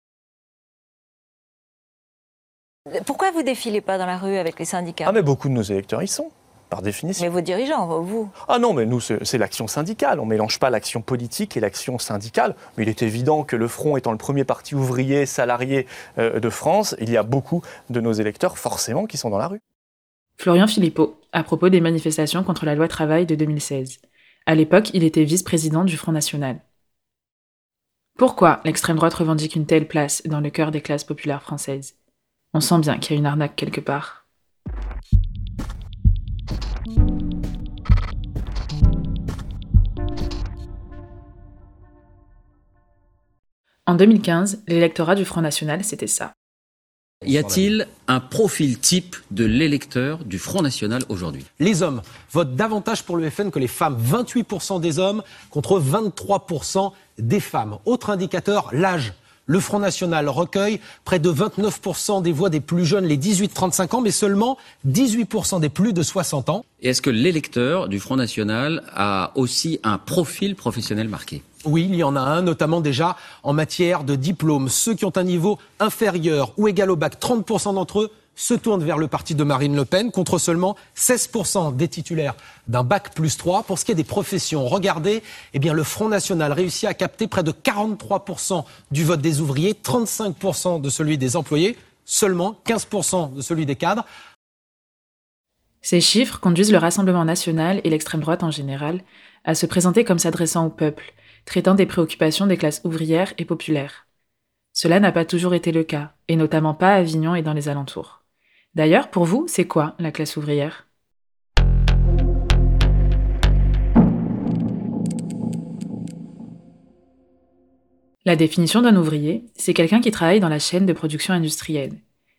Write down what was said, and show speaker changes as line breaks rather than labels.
Pourquoi vous défilez pas dans la rue avec les syndicats
Ah mais beaucoup de nos électeurs y sont, par définition.
Mais vos dirigeants, vous
Ah non, mais nous, c'est l'action syndicale. On ne mélange pas l'action politique et l'action syndicale. Mais il est évident que le Front étant le premier parti ouvrier, salarié euh, de France, il y a beaucoup de nos électeurs, forcément, qui sont dans la rue.
Florian Philippot, à propos des manifestations contre la loi travail de 2016. À l'époque, il était vice-président du Front National. Pourquoi l'extrême droite revendique une telle place dans le cœur des classes populaires françaises? On sent bien qu'il y a une arnaque quelque part. En 2015, l'électorat du Front National, c'était ça.
Y a-t-il un profil type de l'électeur du Front National aujourd'hui?
Les hommes votent davantage pour le FN que les femmes. 28% des hommes contre 23% des femmes. Autre indicateur, l'âge. Le Front National recueille près de 29% des voix des plus jeunes, les 18-35 ans, mais seulement 18% des plus de 60 ans.
Et est-ce que l'électeur du Front National a aussi un profil professionnel marqué?
Oui, il y en a un, notamment déjà en matière de diplôme. Ceux qui ont un niveau inférieur ou égal au bac, 30% d'entre eux se tournent vers le parti de Marine Le Pen, contre seulement 16% des titulaires d'un bac plus 3. Pour ce qui est des professions, regardez, eh bien, le Front National réussit à capter près de 43% du vote des ouvriers, 35% de celui des employés, seulement 15% de celui des cadres.
Ces chiffres conduisent le Rassemblement national et l'extrême droite en général à se présenter comme s'adressant au peuple, traitant des préoccupations des classes ouvrières et populaires. Cela n'a pas toujours été le cas, et notamment pas à Avignon et dans les alentours. D'ailleurs, pour vous, c'est quoi la classe ouvrière? La définition d'un ouvrier, c'est quelqu'un qui travaille dans la chaîne de production industrielle.